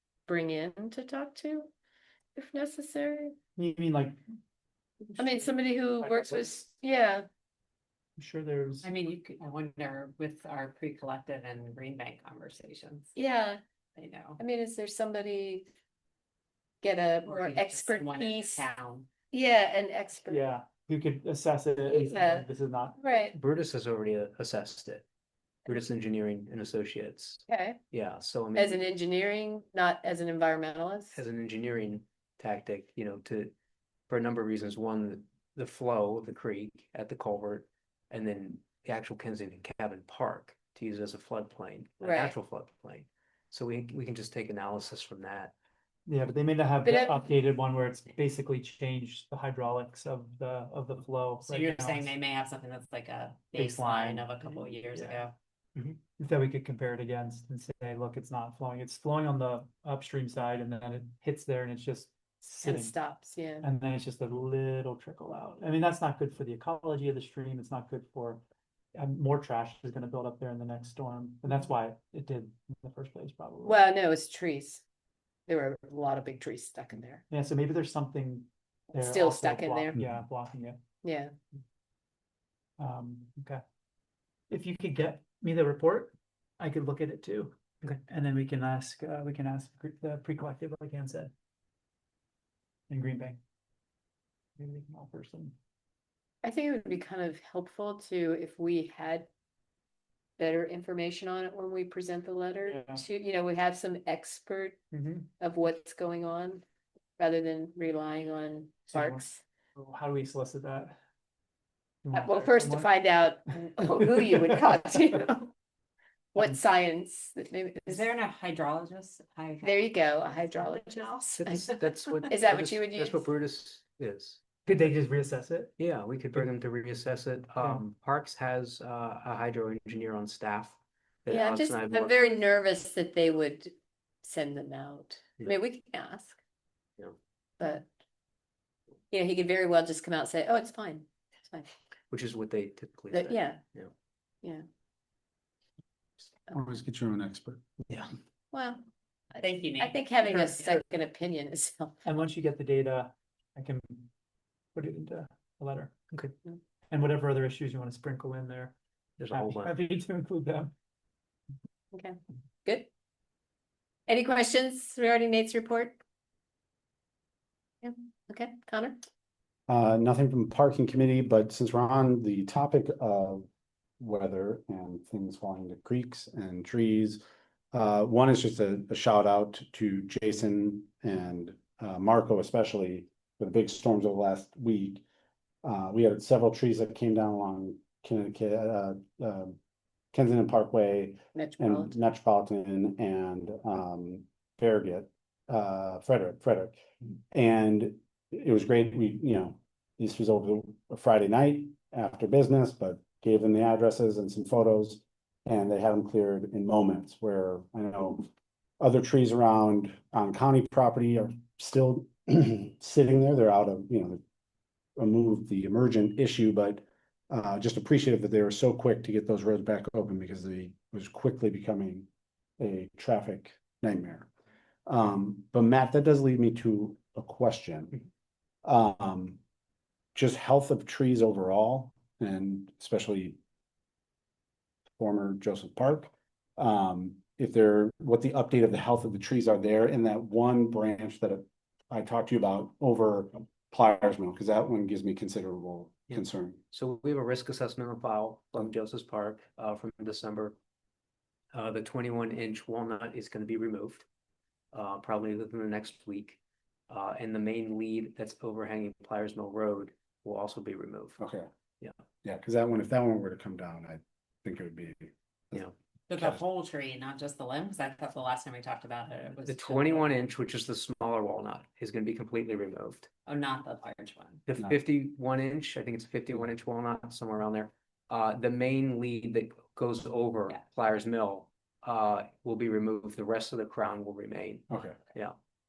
bring in to talk to if necessary. You mean like? I mean, somebody who Like a works with, voice. yeah, I'm Sure there's, I mean, you could, I wonder with our pre-collective and Green Bank conversations, yeah. I know. I mean, is there somebody get a or more even just expert someone in piece? Town. Yeah, an expert. yeah, who could assess it and Yeah. say, this is not, Right, Brutus has already uh, assessed it. Brutus Engineering and Associates, okay. yeah, so I mean. As an engineering, not as an environmentalist. as an engineering tactic, you know, to, for a number of reasons, one, the flow of the creek at the culvert. And then the actual Kensington Cabin Park to use as a floodplain, a Right. natural floodplain. So we, we can just take analysis from that. yeah, but they may not have the But I- updated one where it's basically changed the hydraulics of the, of the flow. So right you're now. saying they may have something that's like a Baseline. baseline of a couple of Mm-hmm. years Yeah. ago. That we could compare it against and say, look, it's not flowing, it's flowing on the upstream side and then it hits there and it's just And sitting. stops, yeah. And then it's just a little trickle out. I mean, that's not good for the ecology of the stream. It's not good for, and more trash is gonna build up there in the next storm. And that's why it did in the first place probably. Well, no, it's trees. There were a lot of big trees stuck in there. Yeah, so maybe there's something. there Still also stuck in block- there. Yeah, blocking it. Yeah, Um, okay. If you could get me the report, I could look at it too. Okay. And then we can ask, uh, we can ask gr- the pre-collective, like Ann said. In Green Bay. Maybe we can offer some. I think it would be kind of helpful to, if we had better information on it when we present the letter, Yeah. to, you know, we have some expert Mhm. of what's going on, rather than relying on So you want- parks. How do we solicit that? You Uh, wanna Well, hire first to someone? find out who you would talk to. What science, that maybe, Is there a hydrologist? Hy- there you go, a hydrologist. That's, that's what. Is that what you Brutus- would That's what use? Brutus is. Could they just reassess it? Yeah, we could bring them to reassess it. Um, Parks has, uh, a hydro engineer on staff. that Yeah, I'm Alex just, and I have I'm worked- very nervous that they would send them out. I Yeah. mean, we can ask. Yeah. But. You know, he could very well just come out and say, oh, it's fine, it's fine, Which is what they typically But say. yeah. Yeah. Yeah. Always get your own expert. Yeah. Well, Thank you, Nate. I think having Sure, a yeah. second opinion is helpful. And once you get the data, I can put it into a letter. Okay. Mm. And whatever other issues you want to sprinkle in there, There's a whole happy, bunch. happy to include them. Good. Any questions regarding Nate's report? Yeah, okay, Connor? Uh, nothing from parking committee, but since we're on the topic of weather and things falling to creeks and trees. Uh, one is just a, a shout out to Jason and uh, Marco especially for the big storms over the last week. Uh, we had several trees that came down along Connecticut, uh, um, Kensington Parkway. and Metropolitan. Metropolitan and um Farragut, uh Frederick, Frederick. And it was great, we, you know, this was over the Friday night after business, but gave them the addresses and some photos. And they had them cleared in moments where I know other trees around on county property are still sitting there, they're out of, you know. Remove the emergent issue, but uh, just appreciative that they were so quick to get those roads back open because they was quickly becoming a traffic nightmare. Um, but Matt, that does lead me to a question. Um, just health of trees overall and especially former Joseph Park. Um, if they're, what the update of the health of the trees are there in that one branch that I talked to you about over Pliers Mill, because that one gives me considerable Yeah. concern. So we have a risk assessment on file from Joseph's Park, uh, from December. Uh, the twenty-one inch walnut is gonna be removed, uh, probably within the next week. Uh, and the main lead that's overhanging Pliers Mill Road will also be removed. Okay. Yeah. Yeah, because that one, if that one were to come down, I think it would be, But the whole tree, not just the limbs. I thought the last time we talked about it, it was. The just twenty-one inch, which is the smaller walnut, is gonna be completely removed. Oh, not the large one. The Nice. fifty-one inch, I think it's fifty-one inch walnut, somewhere around there. Uh, the main lead that goes over Yeah. Pliers Mill, uh, will be removed. The rest of the crown will remain. okay. Yeah,